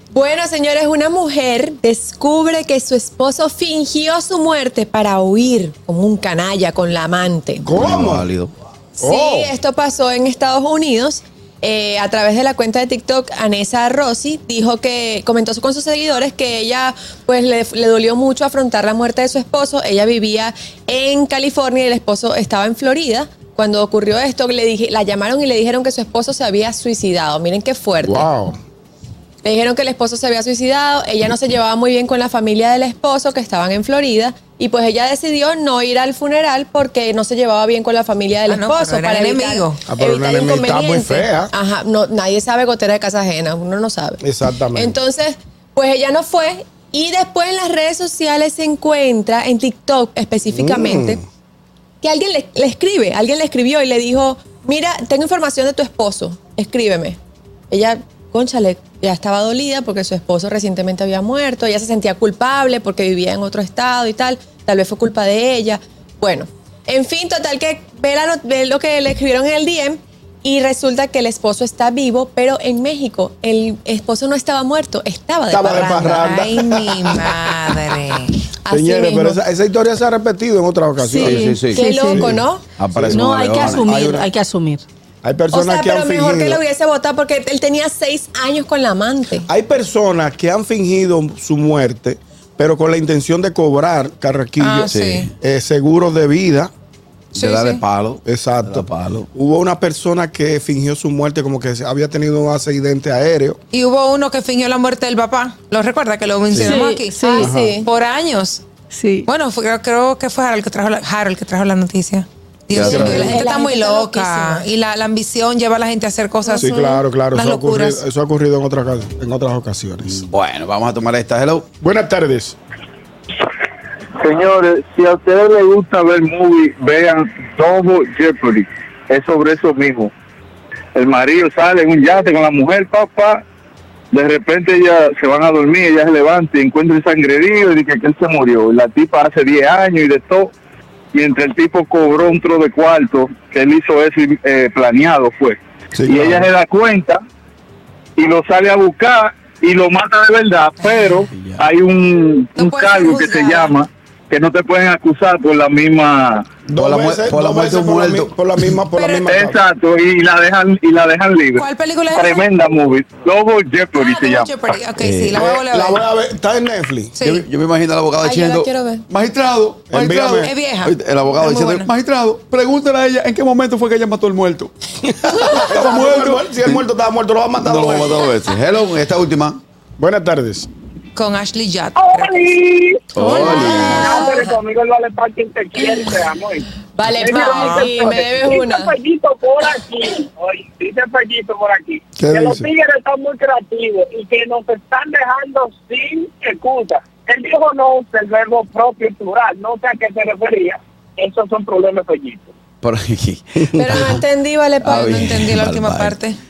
Bueno, señores, una mujer descubre que su esposo fingió su muerte para huir como un canalla con la amante. ¿Cómo? Válido. Sí, esto pasó en Estados Unidos. Eh, a través de la cuenta de TikTok, Anessa Rossi dijo que comentó con sus seguidores que ella, pues, le, le dolió mucho afrontar la muerte de su esposo. Ella vivía en California y el esposo estaba en Florida. Cuando ocurrió esto, le dije, la llamaron y le dijeron que su esposo se había suicidado. Miren qué fuerte. Wow. Le dijeron que el esposo se había suicidado, ella no se llevaba muy bien con la familia del esposo que estaban en Florida y pues ella decidió no ir al funeral porque no se llevaba bien con la familia del Ah, no, esposo pero eran para evitar, enemigos. Ah, pero una evitar enemistad muy inconvenientes. fea. Ajá, no, nadie sabe gotera de casa ajena, uno no sabe. Exactamente. Entonces, pues ella no fue y después en las redes sociales se encuentra, en TikTok Mm. específicamente, que alguien le, le escribe, alguien le escribió y le dijo, mira, tengo información de tu esposo, escríbeme. Ella, conchale, ya estaba dolida porque su esposo recientemente había muerto, ella se sentía culpable porque vivía en otro estado y tal, tal vez fue culpa de ella. Bueno, en fin, total que ve, la not- ve lo que le escribieron en el DM y resulta que el esposo está vivo, pero en México el esposo no estaba muerto, estaba de Estaba de parranda. parranda. Ay, mi madre. Así Señores, mismo. pero esa, esa historia se ha repetido en otras ocasiones. Sí, Sí, sí, sí. qué Sí, sí. loco, ¿no? Aparece No, una hay que leona. asumir, Hay hay, una- que asumir. Hay O personas sea, que pero han mejor que lo fingido. hubiese votado porque él tenía seis años con la amante. Hay personas que han fingido su muerte, pero con la intención de cobrar carraquillo, Ah, sí. eh, seguro de vida. Te Sí, da de sí. palo. Te Exacto. da palo. Hubo una persona que fingió su muerte como que había tenido un accidente aéreo. Y hubo uno que fingió la muerte del papá. ¿Lo recuerda que lo mencionamos Sí, aquí? sí. Ah, Ajá. sí. Por años. Sí. Bueno, fue- creo, creo que fue Harold que trajo la, Harold que trajo la noticia. Dios Ya mío, sé. la gente La está gente muy está loca. loquísima. Y la, la ambición lleva a la gente a hacer cosas. Sí, claro, claro. Las Eso ha, ocurrido, locuras. eso ha ocurrido en, otras oca- en otras ocasiones. Bueno, vamos a tomar esta. Hello. Buenas tardes. Señores, si a ustedes les gusta ver movie, vean Double Jeopardy. Es sobre eso mismo. El marido sale en un yate con la mujer, papá. De repente ella se van a dormir, ella se levanta y encuentra el sangrerío y dice que él se murió. Y la tipa hace 10 años y de todo. Mientras el tipo cobró un tro de cuarto, que él hizo eso eh, planeado fue. Sí, y claro. ella se da cuenta y lo sale a buscar y lo mata de verdad, pero hay un, No un puede ser cargo que se juzgado. llama que no te pueden acusar por la misma Dos la mu- por la dos muerte de un por la mi- muerto. por la misma, por la Pero- misma causa. exacto y la dejan y la dejan libre. ¿Cuál película es esa? Tremenda movie, Double Jeopardy Ah, se Double llama. Jeopardy. Ok, sí, la voy a Eh, volver a La voy ver. a ver. Está en Netflix. Sí. Yo, yo me imagino al abogado Ay, yo la diciendo. quiero ver. Magistrado, magistrado. Envíame. Es vieja. El abogado Es muy diciendo, buena. magistrado, pregúntale a ella en qué momento fue que ella mató al muerto. Está muerto. Si el muerto estaba muerto, lo va a No matar. lo mató dos veces. Hello, esta última. Buenas tardes. Con Ashley Judd. creo que es. ¡Oli! Hola. No, pero conmigo el vale para quien te quiere, te amo. Vale, Mira, Paqui, dice- me debes dice una. Fellito por aquí. Oye, dice Fellito por aquí. ¿Qué Que los dice? tigres están muy creativos y que nos están dejando sin excusa. Él dijo no usa el verbo propio y plural. No sé a qué se refería. Esos son problemas, Fellito. Por aquí. Pero no entendí, vale, Ah, Paqui. bien. entendí la Mal, última mal. parte.